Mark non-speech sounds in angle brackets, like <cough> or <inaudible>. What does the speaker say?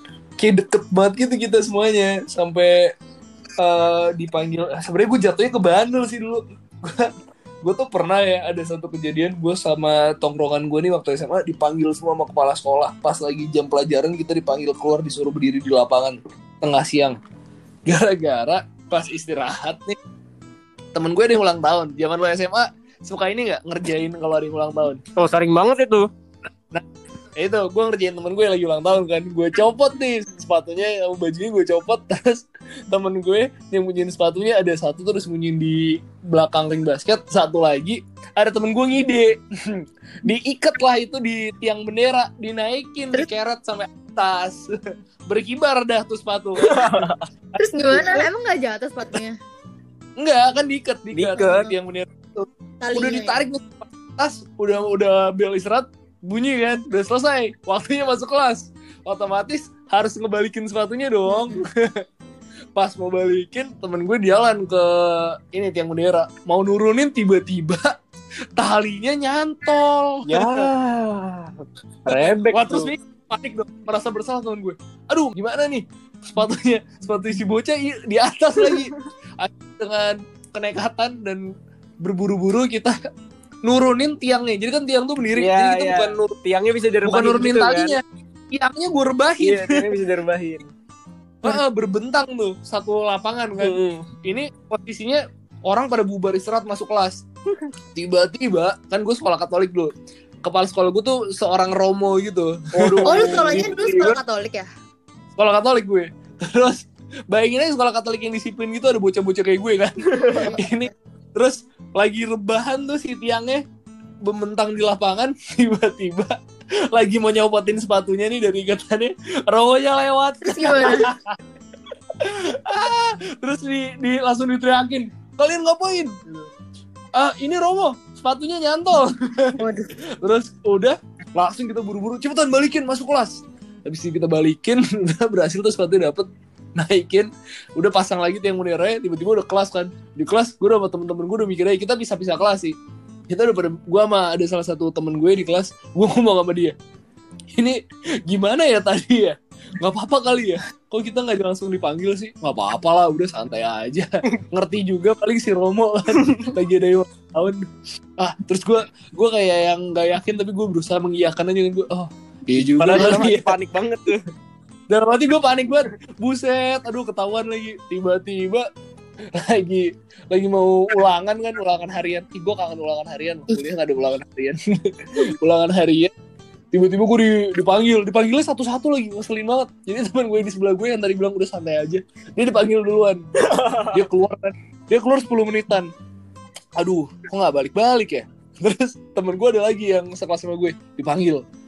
kayak deket banget gitu kita semuanya sampai eh, dipanggil. Ah, Sebenarnya gue jatuhnya ke bandel sih dulu. gue tuh pernah ya ada satu kejadian gue sama tongkrongan gue nih waktu SMA dipanggil semua sama kepala sekolah pas lagi jam pelajaran kita dipanggil keluar disuruh berdiri di lapangan tengah siang gara-gara pas istirahat nih temen gue ada yang ulang tahun zaman lo SMA suka ini nggak ngerjain kalau ada yang ulang tahun Oh, sering banget itu. Ya itu gue ngerjain temen gue yang lagi ulang tahun kan gue copot nih sepatunya sama bajunya gue copot <laughs> terus temen gue yang bunyiin sepatunya ada satu terus bunyiin di belakang ring basket satu lagi ada temen gue ngide <laughs> diikat lah itu di tiang bendera dinaikin dikeret sampai atas <laughs> berkibar dah tuh sepatu Terus gimana? Emang nggak jatuh sepatunya? enggak kan diikat diikat Diikat. di tiang bendera Talinya udah ya? ditarik nih tas udah udah bel istirahat bunyi kan udah selesai waktunya masuk kelas otomatis harus ngebalikin sepatunya dong pas mau balikin temen gue di jalan ke ini tiang bendera mau nurunin tiba-tiba talinya nyantol Ya. Rebek Wah, terus tuh. nih panik dong merasa bersalah temen gue aduh gimana nih sepatunya sepatu si bocah i- di atas <laughs> lagi Akhirnya dengan kenekatan dan berburu-buru kita nurunin tiangnya jadi kan tiang tuh berdiri Iya, jadi kita iya. bukan nur- Tiangnya bisa direbahin. bukan nurunin gitu, kan? talinya tiangnya gue rebahin Iya, tiangnya bisa direbahin. Heeh, berbentang tuh satu lapangan kan Mm-mm. ini posisinya orang pada bubar istirahat masuk <laughs> kelas tiba-tiba kan gue sekolah katolik dulu kepala sekolah gue tuh seorang romo gitu Waduh. Oh lu sekolahnya dulu sekolah Katolik ya? sekolah Katolik gue. Terus bayangin aja sekolah Katolik yang disiplin gitu ada bocah-bocah kayak gue kan. Ini terus lagi rebahan tuh si tiangnya bementang di lapangan <laughs> tiba-tiba lagi mau nyopotin sepatunya nih dari ikatannya robonya lewat Ah, Terus gimana? terus di, di langsung diteriakin kalian ngapain ah ini Romo sepatunya nyantol Waduh. Terus udah langsung kita buru-buru cepetan balikin masuk kelas. Habis itu kita balikin, <laughs> udah berhasil terus sepatunya dapet naikin, udah pasang lagi tiang bendera tiba-tiba udah kelas kan. Di kelas gue udah sama temen-temen gue udah mikirnya kita bisa pisah kelas sih. Kita udah pada gue sama ada salah satu temen gue di kelas, gue ngomong sama dia. Ini gimana ya tadi ya? Gak apa-apa kali ya? Kok kita nggak langsung dipanggil sih? Gak apa-apa lah, udah santai aja. <laughs> Ngerti juga paling si Romo kan <laughs> lagi ada yang ulang tahun. Ah, terus gue gue kayak yang nggak yakin tapi gue berusaha mengiyakan aja gue kan, oh iya juga <laughs> Padahal kali masih ya. panik banget tuh. Dalam hati gue panik banget. Buset, aduh ketahuan lagi. Tiba-tiba lagi lagi mau ulangan kan ulangan harian. Ih, gue kangen ulangan harian. Kuliah gak ada ulangan harian. ulangan harian. Tiba-tiba gue di- dipanggil, dipanggilnya satu-satu lagi, ngeselin banget. Jadi teman gue di sebelah gue yang tadi bilang udah santai aja, dia dipanggil duluan. Dia keluar kan, dia keluar 10 menitan. Aduh, kok nggak balik-balik ya? <laughs> Terus temen gue ada lagi yang sekelas sama gue, dipanggil.